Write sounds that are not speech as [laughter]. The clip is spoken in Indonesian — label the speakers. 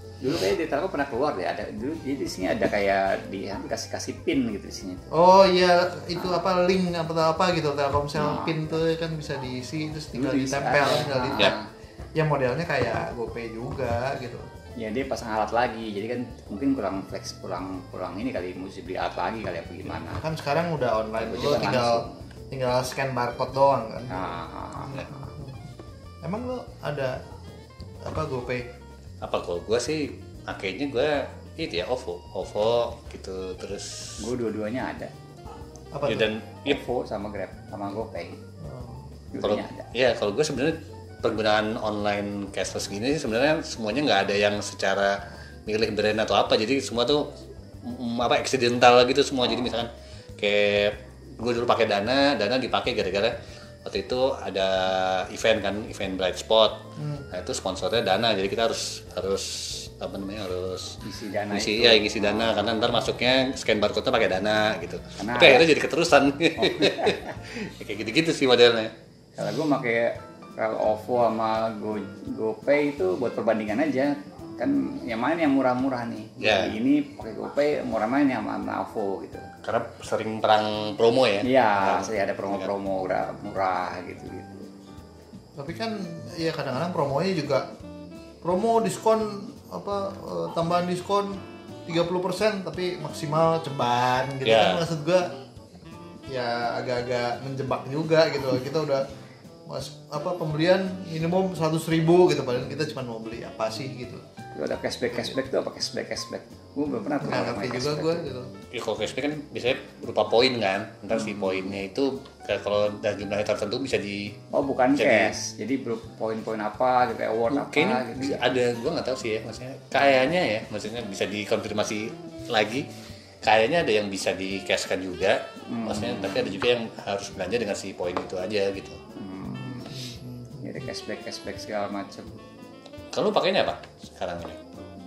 Speaker 1: Dulu kayaknya dari Telkom pernah keluar deh, ada dulu jadi di sini ada kayak di kasih kasih pin gitu di sini tuh.
Speaker 2: Oh iya itu apa link apa apa gitu Telkomsel
Speaker 1: Nah.
Speaker 2: pin tuh kan bisa diisi terus tinggal
Speaker 1: Dulu diisi
Speaker 2: ditempel
Speaker 1: aja.
Speaker 2: tinggal
Speaker 1: Nah.
Speaker 2: ditap. Ya modelnya kayak GoPay juga gitu.
Speaker 1: Ya dia pasang alat lagi, jadi kan mungkin kurang flex, kurang kurang ini kali, mesti beli alat lagi kali apa gimana.
Speaker 2: Kan sekarang udah online
Speaker 1: Gojek
Speaker 2: lo
Speaker 1: kan
Speaker 2: tinggal
Speaker 1: langsung.
Speaker 2: tinggal scan barcode doang kan.
Speaker 1: Nah,
Speaker 2: Emang lo ada apa GoPay?
Speaker 3: Apa kalau gua sih pakainya gua itu ya OVO, OVO gitu terus
Speaker 1: gue dua-duanya ada,
Speaker 2: Apa
Speaker 3: ya,
Speaker 2: tuh?
Speaker 3: dan ya,
Speaker 1: OVO sama Grab sama GoPay,
Speaker 2: Oh.
Speaker 3: kalau
Speaker 1: dua-duanya ada.
Speaker 3: ya kalau gue sebenarnya penggunaan online cashless gini sih sebenarnya semuanya nggak ada yang secara milih brand atau apa jadi semua tuh mm, apa eksidental gitu semua jadi misalkan kayak gue dulu pakai dana dana dipakai gara-gara waktu itu ada event kan event bright spot
Speaker 1: Hmm.
Speaker 3: nah itu sponsornya dana jadi kita harus harus apa namanya harus
Speaker 1: Isi dana
Speaker 3: isi
Speaker 1: itu.
Speaker 3: ya ngisi dana karena ntar masuknya scan barcode nya pakai dana gitu
Speaker 1: Karena- Oh.
Speaker 3: tapi akhirnya jadi keterusan [laughs] Ya, kayak gitu-gitu sih modelnya
Speaker 1: Kalau gue pakai kalau OVO sama Go, GoPay itu buat perbandingan aja kan yang mana yang murah-murah nih.
Speaker 3: Ya.
Speaker 1: Jadi ini pakai GoPay murah mana yang mana OVO gitu.
Speaker 3: karena sering perang promo ya
Speaker 1: Iya, saya ada promo-promo murah, murah gitu gitu.
Speaker 2: Tapi kan ya kadang-kadang promonya juga promo diskon apa eh, tambahan diskon 30% tapi maksimal ceban gitu
Speaker 3: Ya.
Speaker 2: kan maksud gua ya agak-agak menjebak juga gitu loh. Kita udah mas apa pembelian minimum 100.000 gitu padahal kita cuma mau beli apa sih gitu.
Speaker 1: Itu ada cashback cashback tuh apa cashback cashback. Gue belum pernah tuh
Speaker 2: Nggak
Speaker 1: kalau
Speaker 2: ngerti
Speaker 1: pakai
Speaker 2: Nah, juga
Speaker 1: cashback.
Speaker 2: gua gitu.
Speaker 1: Hmm.
Speaker 3: Ya, kalau cashback kan biasanya berupa poin kan ntar si poinnya itu kayak kalau dan jumlahnya tertentu bisa di
Speaker 1: Oh bukan
Speaker 3: Jadi-
Speaker 1: cash, jadi ber- poin-poin apa gitu, award apa
Speaker 3: Hmm, kayaknya
Speaker 1: gitu.
Speaker 3: ada gua nggak tahu sih ya maksudnya kayaknya ya maksudnya bisa dikonfirmasi lagi kayaknya ada yang bisa di cashkan juga
Speaker 1: Hmm.
Speaker 3: maksudnya tapi ada juga yang harus belanja dengan si poin itu aja gitu
Speaker 1: Jadi cashback cashback segala macam.
Speaker 3: kalau lu pakainya apa sekarang ini